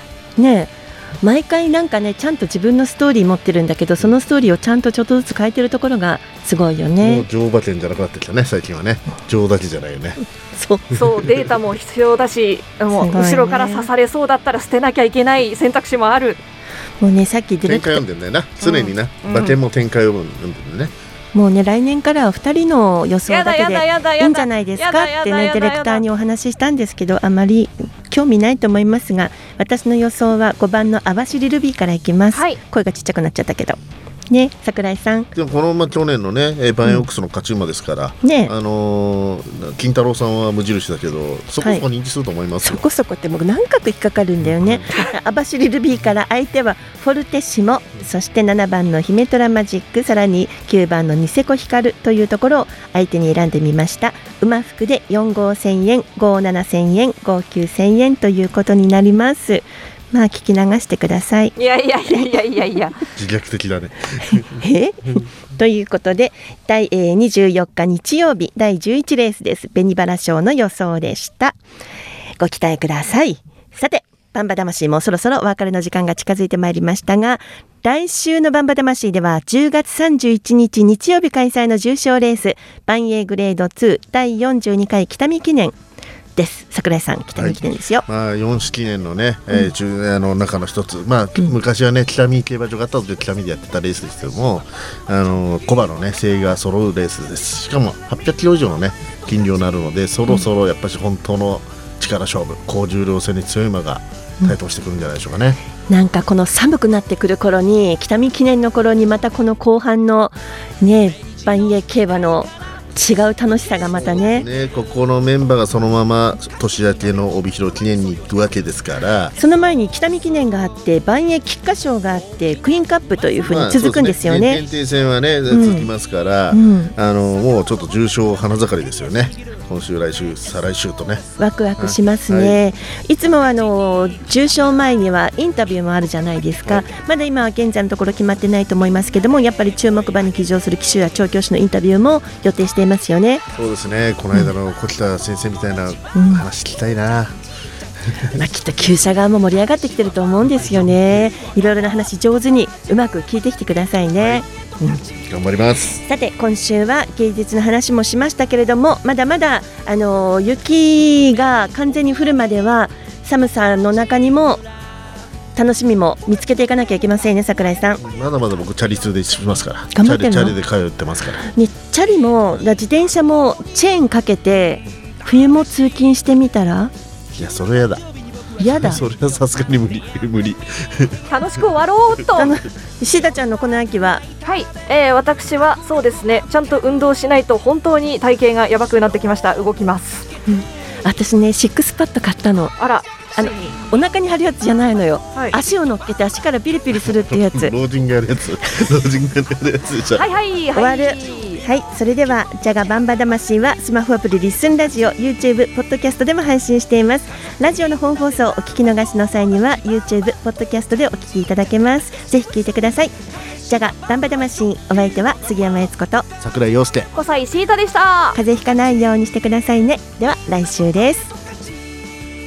ね毎回なんかねちゃんと自分のストーリー持ってるんだけどそのストーリーをちゃんとちょっとずつ変えてるところがすごいよもうね。乗馬券じゃなくなってきたね最近はね。乗だけじゃないよね。そう。そうデータも必要だしもうね。後ろから刺されそうだったら捨てなきゃいけない選択肢もある。もうねさっきディレ展開クター読んでんだよな。常にな、うん。馬券も展開読んでんだよね。もうね来年からは2人の予想だけでいいんじゃないですか？ってねディレクターにお話ししたんですけどあまり興味ないと思いますが私の予想は5番の網走ルビーからいきます、はい。声がちっちゃくなっちゃったけどね桜井さん。でもこの馬去年のねえーバンエオックスの勝ち馬ですから、ね。あのー金太郎さんは無印だけどそこそこ人気すると思いますよ、そこそこって僕何角引っかかるんだよね。網走ルビーから相手はフォルテッシモそして7番の姫トラマジックさらに9番のニセコヒカルというところを相手に選んでみました。馬服で4号1000円57000円59000円ということになりますまあ聞き流してください。いやいやいやいやいやいや。自虐的だね。え？ということで第、えー、24日日曜日第11レースです。紅バラ賞の予想でした。ご期待ください。さてバンバ魂もそろそろお別れの時間が近づいてまいりましたが来週のバンバ魂では10月31日日曜日開催の重賞レースバンエーグレード2第42回北見記念です。桜井さん北見記念ですよ、まあ四式記念のね、えー中あの中の一つ。まあ、昔はね北見競馬場があったので北見でやってたレースですけどもあの小馬のね精鋭が揃うレースです。しかも800キロ以上のね斤量になるのでそろそろやっぱり本当の力勝負高重量戦に強い馬が台頭してくるんじゃないでしょうかね、なんかこの寒くなってくる頃に北見記念の頃にまたこの後半のね万栄競馬の違う楽しさがまたね。ねここのメンバーがそのまま年明けの帯広記念に行くわけですから。その前に北見記念があって万栄菊花賞があってクイーンカップというふうに続くんですよね。まあそうです限定戦はねうん続きますから、うん。あのもうちょっと重賞花盛りですよね今週来週再来週とね。ワクワクしますね、い、つもあの重賞前にはインタビューもあるじゃないですか、まだ今は現在のところ決まってないと思いますけどもやっぱり注目馬に騎乗する騎手や調教師のインタビューも予定していますよね。そうですね。この間の小北先生みたいな話聞きたいな、まあきっと厩舎側も盛り上がってきてると思うんですよね。いろいろな話上手にうまく聞いてきてくださいね、頑張ります。さて今週は芸術の話もしましたけれどもまだまだあの雪が完全に降るまでは寒さの中にも楽しみも見つけていかなきゃいけませんね桜井さん。まだまだ僕チャリ通でしますから。頑張ってチャリで通ってますから。ね、チャリもだ自転車もチェーンかけて冬も通勤してみたら？いやそれやだ。嫌だ。それはさすがに無理。無理。楽しく終わろうと。シダちゃんのこの秋は？はい、えー、私はそうですね。ちゃんと運動しないと本当に体型がやばくなってきました。動きます。私ねシックスパッド買ったの。あら。あのお腹に貼るやつじゃないのよ、はい。足を乗っけて足からピリピリするっていうやつ老人がやるやつ。老人がやるやつじゃはいはいはい。終わるはいそれでは「ジャガバンバ魂」はスマホアプリリッスンラジオ YouTube ポッドキャストでも配信しています。ラジオの本放送お聞き逃しの際には YouTube ポッドキャストでお聞きいただけます。ぜひ聞いてください。ジャガバンバ魂お相手は杉山悦子と桜井陽介。小西シータでした。風邪ひかないようにしてくださいね。では来週です。